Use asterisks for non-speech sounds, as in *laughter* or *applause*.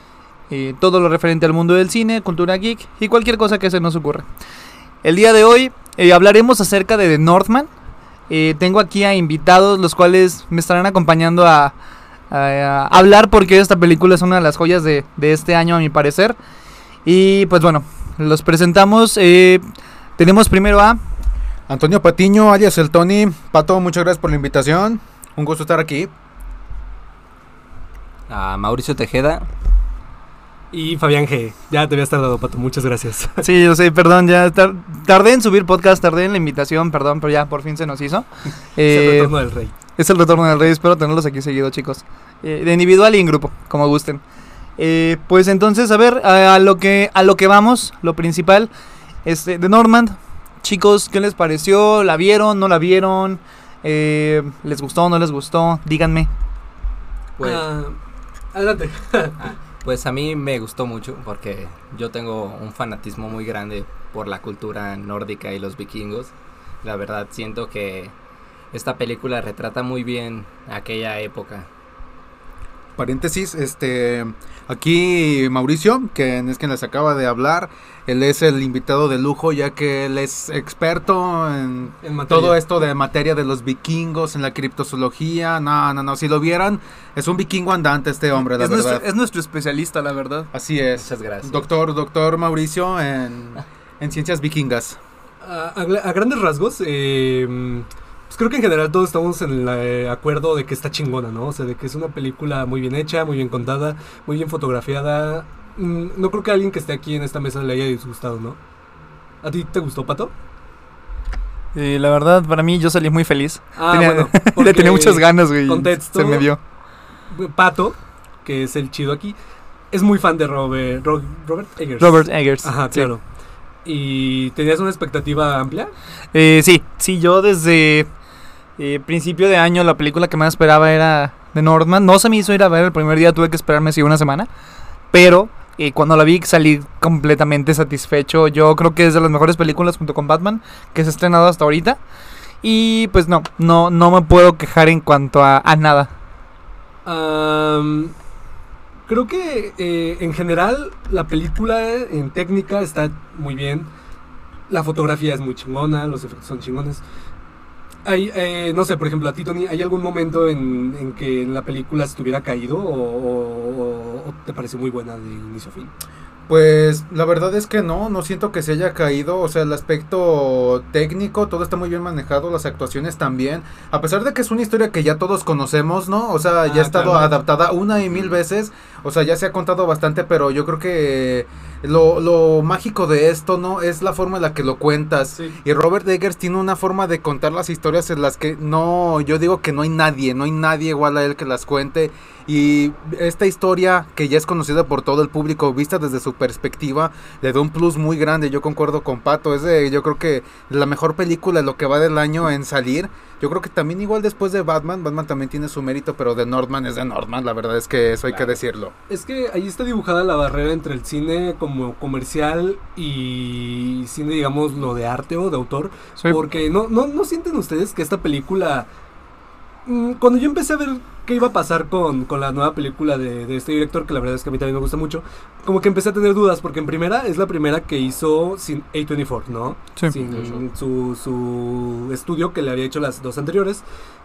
eh, todo lo referente al mundo del cine, cultura geek y cualquier cosa que se nos ocurra. El día de hoy eh, hablaremos acerca de The Northman. Eh, tengo aquí a invitados los cuales me estarán acompañando a, a- hablar porque esta película es una de las joyas de, de este año a mi parecer. Y pues bueno, los presentamos. eh, tenemos primero a... Antonio Patiño, alias el Tony. Pato, muchas gracias por la invitación. Un gusto estar aquí. a Mauricio Tejeda. Y Fabián G. Ya te habías tardado, Pato. Muchas gracias. *laughs* Sí, yo sé, perdón, ya tar- tardé en subir podcast, tardé en la invitación, perdón, pero ya por fin se nos hizo. *laughs* es el Eh, retorno del rey. Es el retorno del rey, espero tenerlos aquí seguido, chicos. Eh, de individual y en grupo, como gusten. Eh, pues entonces, a ver, a, a lo que a lo que vamos, lo principal, este, de Normand. Chicos, ¿qué les pareció? ¿La vieron? ¿No la vieron? Eh, ¿Les gustó? ¿No les gustó? Díganme. Pues, Ah, adelante. *laughs* pues a mí me gustó mucho porque yo tengo un fanatismo muy grande por la cultura nórdica y los vikingos. La verdad siento que esta película retrata muy bien aquella época. Paréntesis, este, aquí Mauricio, que es quien les acaba de hablar, él es el invitado de lujo ya que él es experto en todo esto de materia de los vikingos, en la criptozoología, no, no, no, si lo vieran, es un vikingo andante este hombre, la Es verdad. nuestro, es nuestro especialista, la verdad. Así es. Muchas gracias. Doctor, doctor Mauricio en, en ciencias vikingas. A, a grandes rasgos, eh, pues creo que en general todos estamos en el eh, acuerdo de que está chingona, ¿no? O sea, de que es una película muy bien hecha, muy bien contada, muy bien fotografiada. Mm, no creo que a alguien que esté aquí en esta mesa le haya disgustado, ¿no? ¿A ti te gustó, Pato? Y la verdad, para mí, yo salí muy feliz. Ah, Tenía- bueno. *laughs* Le tenía muchas ganas, güey. contexto. Se me dio. Pato, que es el chido aquí, es muy fan de Robert, Ro- Robert Eggers. Robert Eggers. Ajá, sí. claro. ¿Y tenías una expectativa amplia? Eh, sí, sí, yo desde eh, principio de año la película que más esperaba era de Northman. No se me hizo ir a ver el primer día, tuve que esperarme así una semana. Pero eh, cuando la vi salí completamente satisfecho. Yo creo que es de las mejores películas junto con Batman que se ha estrenado hasta ahorita. Y pues no, no, no me puedo quejar en cuanto a, nada. Creo que eh, en general la película en técnica está muy bien. La fotografía es muy chingona, los efectos son chingones. Hay, eh, no sé, por ejemplo, a ti, Tony, ¿hay algún momento en, en que la película estuviera caído o, o- o te parece muy buena de inicio a fin? Pues la verdad es que no, no siento que se haya caído, o sea, el aspecto técnico, todo está muy bien manejado, las actuaciones también, a pesar de que es una historia que ya todos conocemos, ¿no? O sea, ya Ah, ha estado claro. adaptada una y mil veces, o sea, ya se ha contado bastante, pero yo creo que lo, lo mágico de esto, ¿no? Es la forma en la que lo cuentas. Y Robert Eggers tiene una forma de contar las historias en las que no, yo digo que no hay nadie, no hay nadie igual a él que las cuente. Y esta historia que ya es conocida por todo el público, vista desde su perspectiva, le da un plus muy grande. Yo concuerdo con Pato, es de, yo creo que la mejor película de lo que va del año en salir. Yo creo que también igual después de Batman, Batman también tiene su mérito, pero de Northman es de Northman, la verdad es que eso hay que decirlo. Es que ahí está dibujada la barrera entre el cine como comercial y cine, digamos, lo de arte o de autor. Porque no, no, no sienten ustedes que esta película... mm, Cuando yo empecé a ver qué iba a pasar con, con la nueva película de, de este director, que la verdad es que a mí también me gusta mucho, como que empecé a tener dudas, porque en primera es la primera que hizo sin A24, ¿no? Sí. Sin su, su estudio que le había hecho las dos anteriores.